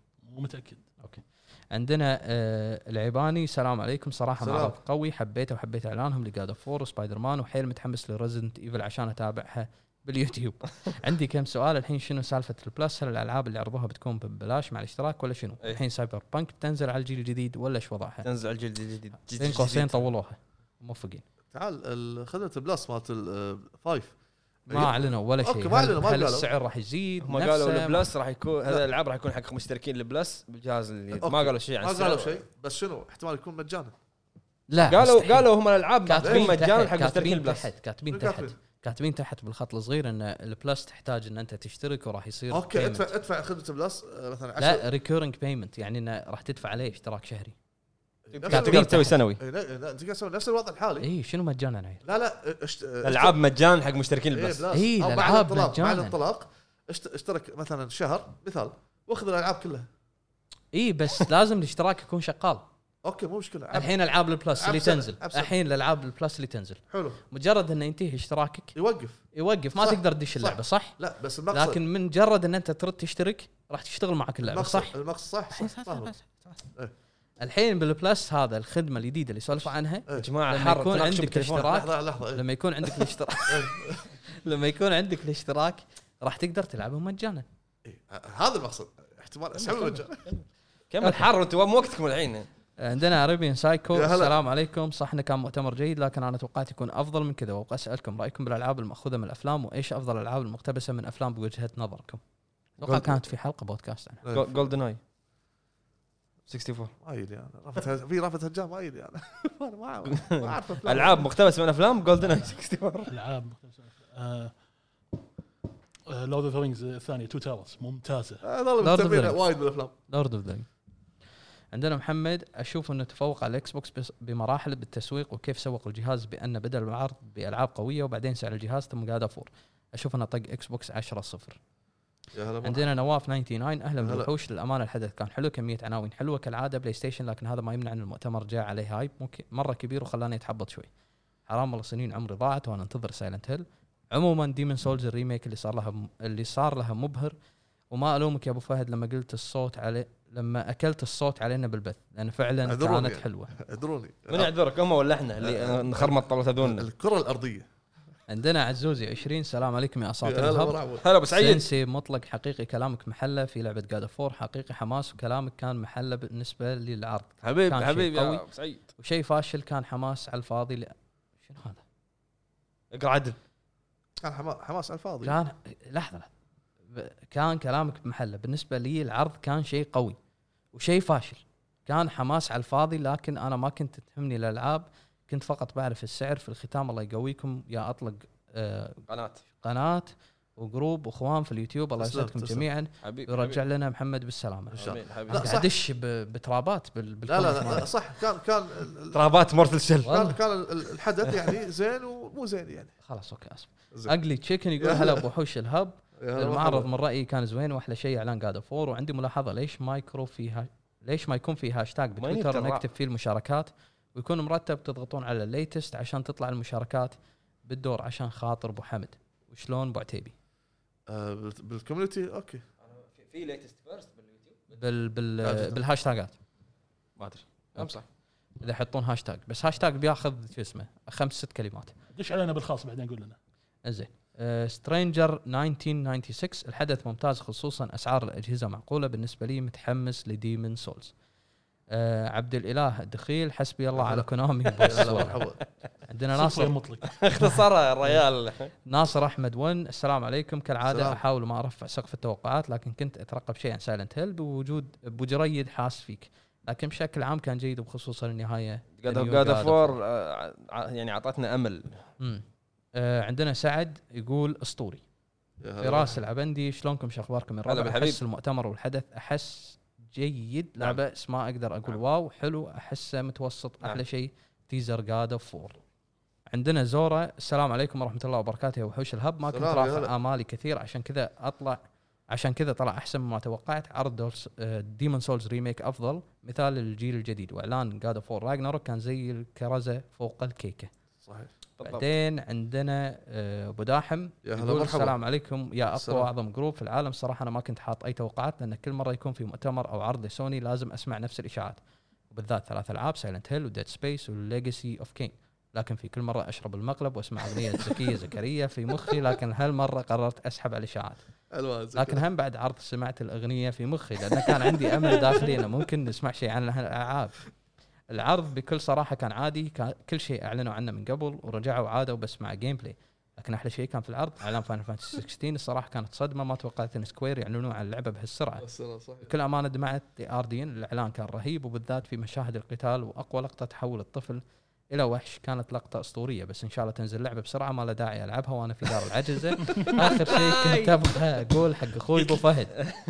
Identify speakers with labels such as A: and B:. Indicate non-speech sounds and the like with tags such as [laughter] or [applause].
A: مو متاكد
B: عندنا آه العيباني السلام عليكم صراحه
C: سلام.
B: معرض قوي حبيته وحبيت اعلانهم لجاد اوف فور وسبايدر مان وحيل متحمس لريزدنت ايفل عشان اتابعها
D: [laughs]
B: باليوتيوب عندي كم سؤال الحين شنو سالفه البلس هل الالعاب اللي عرضوها بتكون ببلاش مع الاشتراك ولا شنو
D: إيه.
B: الحين سايبر بانك بتنزل على الجيل الجديد ولا ايش وضعها
D: تنزل على الجيل الجديد
B: بين قوسين طولوها موفقين
C: تعال ال- خذت البلاس مالت الفايف
B: ما اعلنوا ولا شيء
C: أوكي، ما
B: هل-
C: أعلنوا، ما
B: هل
C: قالوا.
B: السعر راح يزيد
D: هم
B: نفسه؟
D: قالوا البلس راح يكون هذا
C: لا.
D: الالعاب راح يكون حق مشتركين البلس بالجهاز الجديد
C: أوكي.
D: ما قالوا شيء عن
C: ما
D: السعر.
C: قالوا شيء بس شنو احتمال يكون مجانا
B: لا
D: قالوا
B: مستحيل.
D: قالوا هم الالعاب
B: كاتبين
D: كاتبين مجانا
B: تحت-
D: حق مشتركين
B: كاتبين
D: البلس
B: تحت كاتبين
C: شنو
B: تحت
C: كاتبين؟
B: كاتبين تحت بالخط الصغير ان البلس تحتاج ان انت تشترك وراح يصير
C: اوكي
B: payment.
C: ادفع ادفع خدمه بلس آه، مثلا 10
B: لا ريكورنج بيمنت يعني انه راح تدفع عليه اشتراك شهري
D: تقدر تسوي سنوي
C: إيه، انت قاعد تسوي نفس الوضع الحالي
B: اي شنو مجانا يعني
C: لا لا اشت...
D: العاب مجانا حق مشتركين البلس
B: إيه،
C: او بعد
B: الألعاب
C: الانطلاق بعد
B: مجانا.
C: الانطلاق اشت- اشترك مثلا شهر مثال واخذ الالعاب كلها [laughs]
B: اي بس لازم الاشتراك يكون شغال
C: اوكي مو مشكله عب-
B: الحين العاب البلس
C: عب
B: اللي
C: سنة،
B: تنزل
C: عب سنة.
B: الحين الالعاب البلس اللي تنزل
C: حلو
B: مجرد انه ينتهي اشتراكك
C: يوقف
B: يوقف ما
C: صح،
B: تقدر تدش
C: صح.
B: اللعبه صح
C: لا بس المقصد
B: لكن من مجرد ان انت ترد تشترك راح تشتغل معك اللعبه
C: المقصد
B: صح
C: المقصد صح صح, صح, صح,
B: الحين بالبلس هذا الخدمه الجديده اللي سولفوا عنها
C: إيه.
D: يا جماعه
B: لما
D: حر
B: يكون
D: تناقشوا
B: عندك
D: بالتليفون.
B: اشتراك-
C: لحظه لحظه إيه.
B: لما يكون
C: [laughs]
B: عندك الاشتراك لما يكون عندك الاشتراك راح تقدر تلعبهم مجانا
C: إيه، ه- هذا المقصد احتمال اسحب المجال
B: [laughs]
D: كمل حر انتم مو وقتكم الحين
B: عندنا اريبيان سايكو
C: يا هلا.
B: السلام عليكم صح انه كان مؤتمر جيد لكن انا توقعت يكون افضل من كذا وابغى اسالكم رايكم بالالعاب الماخوذه من الافلام وايش افضل الالعاب المقتبسه من افلام بوجهه نظركم؟ اتوقع كانت في حلقه بودكاست عنها
D: جولدن اي 64
C: وايد يعني رافت هج- في رافت هجام وايد يعني [laughs] أنا ما أعرف- ما اعرف أفلام.
D: العاب مقتبسه من افلام جولدن اي
B: [laughs]
D: 64
A: العاب آه، لورد اوف رينجز الثانيه تو تاورز ممتازه
C: آه، والله
B: Lord of the
C: مهتمين
B: Rings.
C: وايد بالافلام
B: لورد اوف ذا عندنا محمد اشوف انه تفوق على الاكس بوكس بس- بمراحل بالتسويق وكيف سوق الجهاز بانه بدا العرض بالعاب قويه وبعدين سعر الجهاز ثم قاعد افور اشوف انه طق اكس بوكس 10 صفر
C: يا هلا مرحبا.
B: عندنا نواف 99 اهلا
C: هلا.
B: بالوحوش للامانه الحدث كان حلو كميه عناوين حلوه كالعاده بلاي ستيشن لكن هذا ما يمنع ان المؤتمر جاء عليه هايب ممكن مره كبير وخلاني اتحبط شوي حرام والله سنين عمري ضاعت وانا انتظر سايلنت هيل عموما ديمن سولز الريميك اللي صار لها اللي صار لها مبهر وما الومك يا ابو فهد لما قلت الصوت علي لما اكلت الصوت علينا بالبث لان فعلا
C: أدروني.
B: كانت حلوه
C: ادروني
D: من يعذرك هم ولا احنا اللي نخرمط طاوله اذوننا
C: الكره الارضيه
B: عندنا عزوزي 20 سلام عليكم يا
C: يا
B: اساطير
C: هلا
B: الهب
C: مرحبا.
D: هلا ابو سعيد
B: سنسي مطلق حقيقي كلامك محله في لعبه جاد فور حقيقي حماس وكلامك كان محله بالنسبه للعرض
D: حبيبي
B: كان شيء
D: حبيبي
B: قوي.
D: يا ابو سعيد
B: وشيء فاشل كان حماس على الفاضي ل... شنو هذا؟
D: اقرا عدل
C: كان حما- حماس على الفاضي
B: كان لحظه لحظة. ب- كان كلامك بمحله بالنسبه لي العرض كان شيء قوي وشيء فاشل كان حماس على الفاضي لكن انا ما كنت تهمني الالعاب كنت فقط بعرف السعر في الختام الله يقويكم يا اطلق آه،
D: قناه
B: قناه وجروب واخوان في اليوتيوب الله
C: تسلم،
B: يسعدكم
C: تسلم.
B: جميعا
D: حبيبي
B: ويرجع لنا محمد بالسلامه
C: إن شاء الله.
D: حبيبي حبيبي
C: لا،
B: قاعد
C: صح.
B: ادش ب- بترابات بال
C: لا لا
B: بالكومنت
C: لا
B: مالك.
C: صح كان كان ال- ال-
D: ترابات مورتل شل
C: كان
B: والله.
C: كان ال- الحدث يعني زين ومو زين يعني
B: خلاص اوكي اسف
C: زين.
B: اقلي تشيكن يقول هلا
C: [laughs]
B: بوحوش الهب
C: يا هلا
B: المعرض
C: مرحبا.
B: من رايي كان زوين واحلى شيء اعلان جاد فور وعندي ملاحظه ليش مايكرو في ها... ليش ما يكون في هاشتاج بتويتر
D: يترع.
B: نكتب فيه المشاركات ويكون مرتب تضغطون على الليتست عشان تطلع المشاركات بالدور عشان خاطر ابو حمد وشلون ابو عتيبي
C: آه، بال- بالكوميونتي اوكي
D: في ليتست فيرست باليوتيوب
B: بال... بال...
C: هاشتاج.
B: بالهاشتاجات
D: ما ادري [laughs] امسح
B: اذا يحطون هاشتاج بس هاشتاج بياخذ شو اسمه خمس ست كلمات
A: دش علينا بالخاص بعدين قول لنا
B: زين آه، سترينجر 1996 الحدث ممتاز خصوصا اسعار الاجهزه معقوله بالنسبه لي متحمس لديمن سولز آه عبد الاله الدخيل حسبي الله على كونامي
C: يا هلا
B: بوس.
C: مرحبا
B: عندنا
A: صفر
B: ناصر
A: مطلق
D: اختصرها [laughs] الريال
B: ناصر احمد ون السلام عليكم كالعاده
C: سلام.
B: احاول ما ارفع سقف التوقعات لكن كنت اترقب شيء عن سايلنت هيل بوجود ابو جريد حاس فيك لكن بشكل عام كان جيد وخصوصا النهايه
D: جاد
B: The new
D: اوف
B: God of
D: فور يعني اعطتنا امل
B: مم. آه عندنا سعد يقول اسطوري
C: يا هلا
B: فراس العبندي شلونكم شو اخباركم يا
D: هلا
B: الربع
D: بالحبيب.
B: احس المؤتمر والحدث احس جيد
D: نعم.
B: لعبه بس ما اقدر اقول
D: نعم.
B: واو حلو احسه متوسط
D: نعم.
B: احلى شيء تيزر جاد اوف فور عندنا زورا السلام عليكم ورحمه الله وبركاته يا وحوش الهب ما كنت
C: سلام يا
B: رافع
C: هلا.
B: امالي كثير عشان كذا اطلع عشان كذا طلع احسن مما توقعت آه، عرض ديمون سولز ريميك افضل مثال للجيل الجديد واعلان جاد اوف فور راجناروك كان زي الكرزه فوق الكيكه
C: صحيح
B: بعدين عندنا آه، ابو داحم
C: يا هلا
B: يقول
C: مرحبا.
B: السلام عليكم يا اقوى
C: السلام.
B: واعظم جروب في العالم صراحه انا ما كنت حاط اي توقعات لان كل مره يكون في مؤتمر او عرض لسوني لازم اسمع نفس الاشاعات وبالذات ثلاث العاب سايلنت هيل وديد سبيس والليجسي اوف كين لكن في كل مره اشرب المقلب واسمع اغنيه زكيه زكريا في مخي لكن هالمره قررت اسحب على الاشاعات
C: الوان زين.
B: لكن هم بعد عرض سمعت الاغنيه في مخي لان كان عندي امل داخلي انه ممكن نسمع شيء عن الالعاب العرض بكل صراحه كان عادي كان كل شيء اعلنوا عنه من قبل ورجعوا عادوا بس مع جيم بلاي لكن احلى شيء كان في العرض اعلان فاينل فانتسي 16 الصراحه كانت صدمه ما توقعت ان سكوير يعلنون عن اللعبه بهالسرعه
C: السلام صحيح
B: بكل امانه دمعت لاردين الاعلان كان رهيب وبالذات في مشاهد القتال واقوى لقطه تحول الطفل الى وحش كانت لقطه اسطوريه بس ان شاء الله تنزل لعبه بسرعه ما له داعي العبها وانا في دار العجزه
C: [laughs]
B: اخر شيء كنت ابغى اقول حق اخوي ابو فهد
C: [laughs]